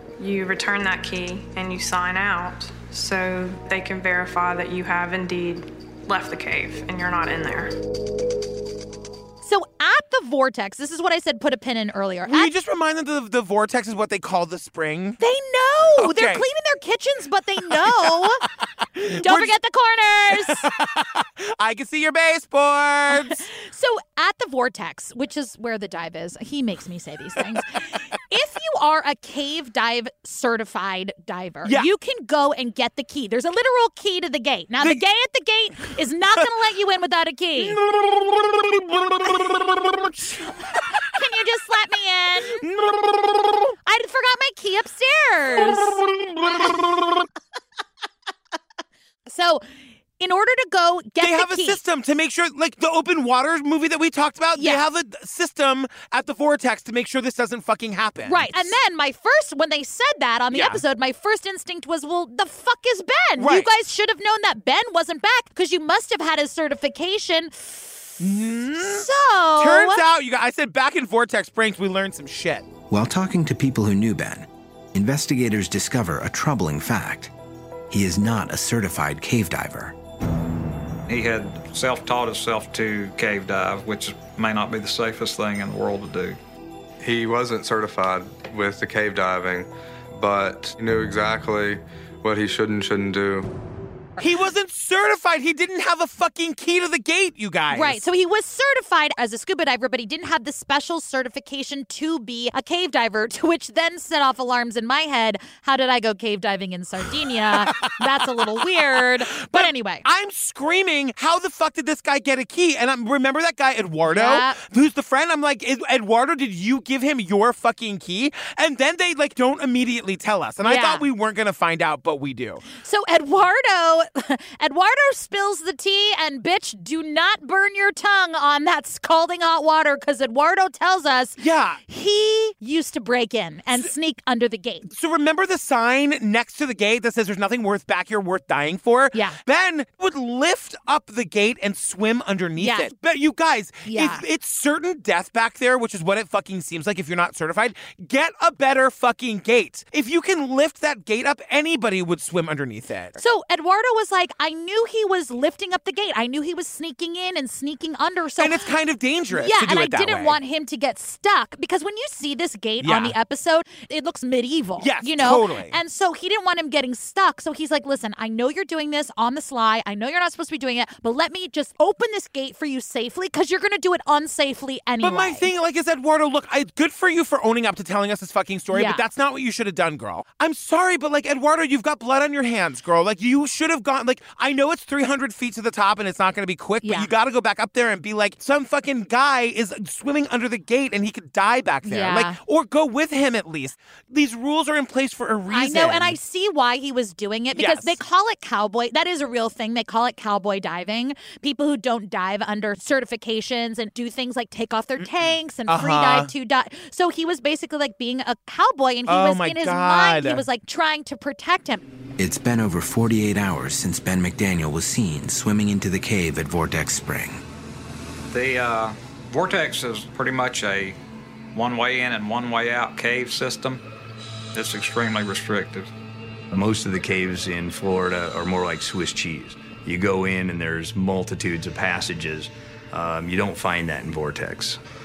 you return that key and you sign out so they can verify that you have indeed left the cave and you're not in there. so at the vortex, this is what I said put a pin in earlier. Will At- you just remind them that the, the vortex is what they call the spring? they know. They're Okay. cleaning their kitchens, but they know. Don't forget the corners. I can see your baseboards. So at the vortex, which is where the dive is, he makes me say these things. if you are a cave dive certified diver, Yeah. you can go and get the key. There's a literal key to the gate. Now the, gate at the gate is not going to let you in without a key. Can you just let me in? I forgot my key upstairs. So in order to go get they the have a key, system to make sure, like the open waters movie that we talked about, Yeah. they have a system at the vortex to make sure this doesn't fucking happen. Right. And then my first, when they said that on the Yeah. episode, my first instinct was, well, the fuck is Ben? You Right. guys should have known that Ben wasn't back because you must have had his certification. So. Mm-hmm. Turns out, you guys, I said back in Vortex Springs, we learned some shit. While talking to people who knew Ben, investigators discover a troubling fact. He is not a certified cave diver. He had self taught himself to cave dive, which may not be the safest thing in the world to do. He wasn't certified with the cave diving, but he knew exactly what he should and shouldn't do. He wasn't certified. He didn't have a fucking key to the gate, you guys. Right. So he was certified as a scuba diver, but he didn't have the special certification to be a cave diver, to which then set off alarms in my head. How did I go cave diving in Sardinia? That's a little weird. But, anyway. I'm screaming, how the fuck did this guy get a key? And I'm remember that guy Eduardo, Yeah. who's the friend. I'm like, "Ed- Eduardo, did you give him your fucking key? And then they like don't immediately tell us. And I Yeah. thought we weren't gonna find out, but we do. So Eduardo, Eduardo spills the tea, and bitch, do not burn your tongue on that scalding hot water because Eduardo tells us Yeah. he used to break in and sneak under the gate. So remember the sign next to the gate that says there's nothing worth back here worth dying for? Yeah. Ben would lift up the gate and swim underneath Yeah. it. But you guys, Yeah. if it's certain death back there, which is what it fucking seems like if you're not certified, get a better fucking gate. If you can lift that gate up, anybody would swim underneath it. So Eduardo was like, I knew he was lifting up the gate. I knew he was sneaking in and sneaking under. So and it's kind of dangerous. yeah, to do and it I that didn't way. want him to get stuck because when you see this gate on Yeah. the episode, it looks medieval. Yes, you know, totally. And so he didn't want him getting stuck. So he's like, "Listen, I know you're doing this on the sly. I know you're not supposed to be doing it, but let me just open this gate for you safely because you're going to do it unsafely anyway." But my thing, like, is Eduardo, look, I, good for you for owning up to telling us this fucking story, Yeah. but that's not what you should have done, girl. I'm sorry, but like, Eduardo, you've got blood on your hands, girl. Like, you should have gone, like, I know it's 300 feet to the top and it's not going to be quick, but Yeah. you got to go back up there and be like, some fucking guy is swimming under the gate and he could die back there. Yeah. Like, or go with him at least. These rules are in place for a I reason. know, and I see why he was doing it because Yes. they call it cowboy. That is a real thing. They call it cowboy diving. People who don't dive under certifications and do things like take off their tanks and Uh-huh. free dive to dive. So he was basically like being a cowboy, and he Oh was my in his mind. He God. was like trying to protect him. It's been over 48 hours since Ben McDaniel was seen swimming into the cave at Vortex Spring. The uh, vortex is pretty much a one way in and one way out cave system. It's extremely restrictive. Most of the caves in Florida are more like Swiss cheese. You go in and there's multitudes of passages. Um, you don't find that in Vortex.